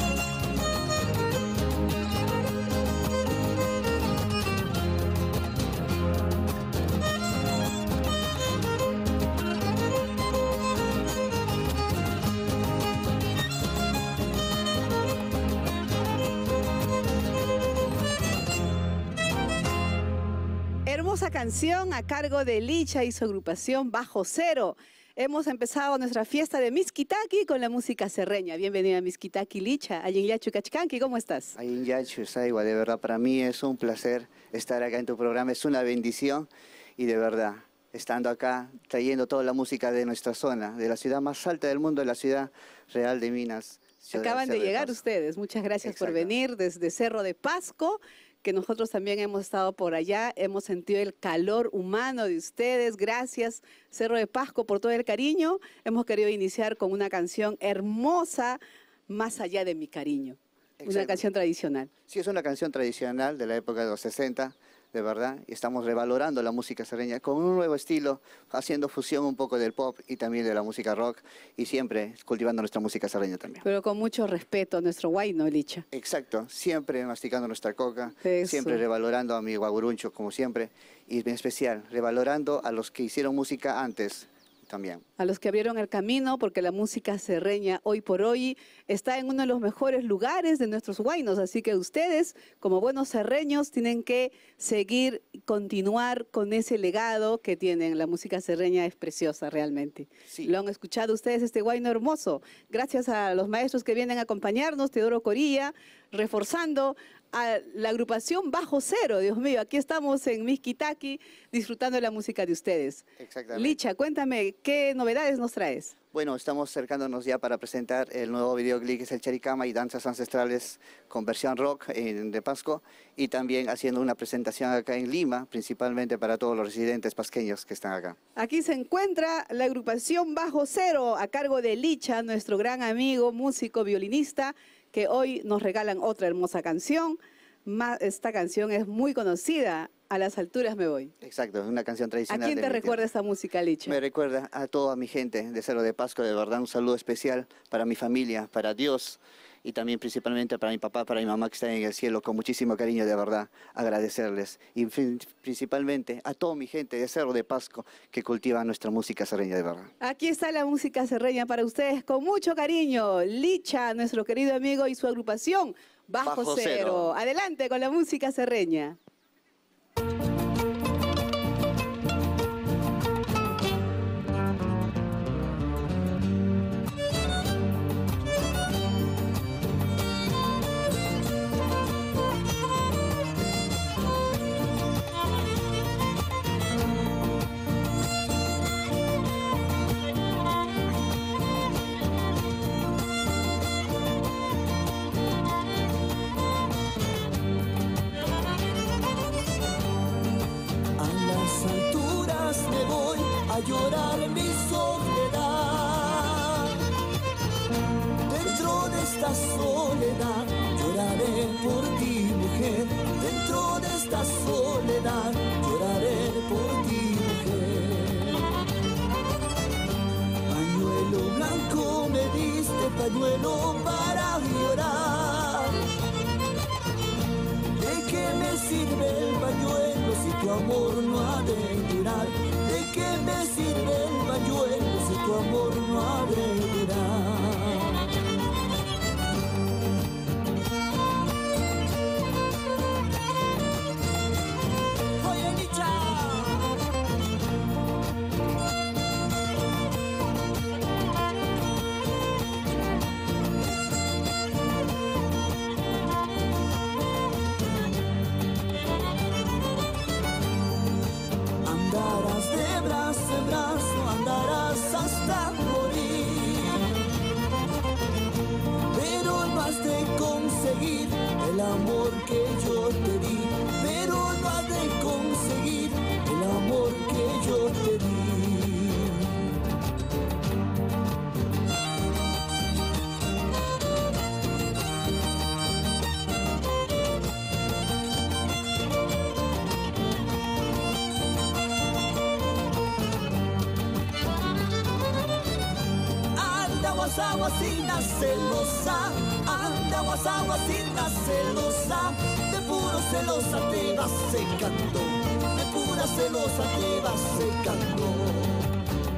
Hermosa canción a cargo de Licha y su agrupación Bajo Cero. Hemos empezado nuestra fiesta de Miskitaki con la música serreña. Bienvenida Miskitaki Licha, Ayinyachu Kachkanki, ¿cómo estás? Ahí Yachu, Saiwa, de verdad para mí es un placer estar acá en tu programa, es una bendición y de verdad, estando acá, trayendo toda la música de nuestra zona, de la ciudad más alta del mundo, de la ciudad real de Minas. Acaban de llegar ustedes. Muchas gracias por venir desde Cerro de Pasco, que nosotros también hemos estado por allá, hemos sentido el calor humano de ustedes. Gracias, Cerro de Pasco, por todo el cariño. Hemos querido iniciar con una canción hermosa, Más allá de mi cariño. Una Exacto. canción tradicional. Sí, es una canción tradicional de la época de los 60, de verdad, y estamos revalorando la música serreña con un nuevo estilo, haciendo fusión un poco del pop y también de la música rock, y siempre cultivando nuestra música serreña también. Pero con mucho respeto a nuestro guayno, Licha. Exacto, siempre masticando nuestra coca, Eso. siempre revalorando a mi guaguruncho como siempre, y en especial revalorando a los que hicieron música antes también. a los que abrieron el camino, porque la música serreña hoy por hoy está en uno de los mejores lugares de nuestros guainos. Así que ustedes, como buenos serreños, tienen que seguir y continuar con ese legado que tienen. La música serreña es preciosa realmente. Sí. Lo han escuchado ustedes, este guayno hermoso. Gracias a los maestros que vienen a acompañarnos, Teodoro Corilla, reforzando a la agrupación Bajo Cero. Dios mío, aquí estamos en Miskitaki disfrutando de la música de ustedes. Exactamente. Licha, cuéntame, ¿qué novedades nos traes? Bueno, estamos acercándonos ya para presentar el nuevo videoclip que es el Charicama y Danzas Ancestrales con versión rock en, de Pasco y también haciendo una presentación acá en Lima, principalmente para todos los residentes pasqueños que están acá. Aquí se encuentra la agrupación Bajo Cero a cargo de Licha, nuestro gran amigo, músico, violinista, que hoy nos regalan otra hermosa canción. Esta canción es muy conocida, A las alturas me voy. Exacto, es una canción ¿A tradicional. quién de te recuerda esta música, Licha? Me recuerda a toda mi gente de Cerro de Pasco, de verdad un saludo especial para mi familia, para Dios y también principalmente para mi papá, para mi mamá que está en el cielo, con muchísimo cariño de verdad agradecerles y principalmente a toda mi gente de Cerro de Pasco que cultiva nuestra música serreña de verdad. Aquí está la música serreña para ustedes con mucho cariño. Licha, nuestro querido amigo y su agrupación Bajo, Bajo Cero. Cero. Adelante con la música serreña. Llorar mi soledad. Dentro de esta soledad lloraré por ti, mujer. Dentro de esta soledad lloraré por ti, mujer. Pañuelo blanco me diste, pañuelo para llorar. ¿De qué me sirve el pañuelo si tu amor no ha de has de conseguir el amor que yo te di. Pero no has de conseguir el amor que yo te di. Guasagua sin celosa, anda guasagua sin celosa, de puro celosa te vas secando, de pura celosa te vas secando.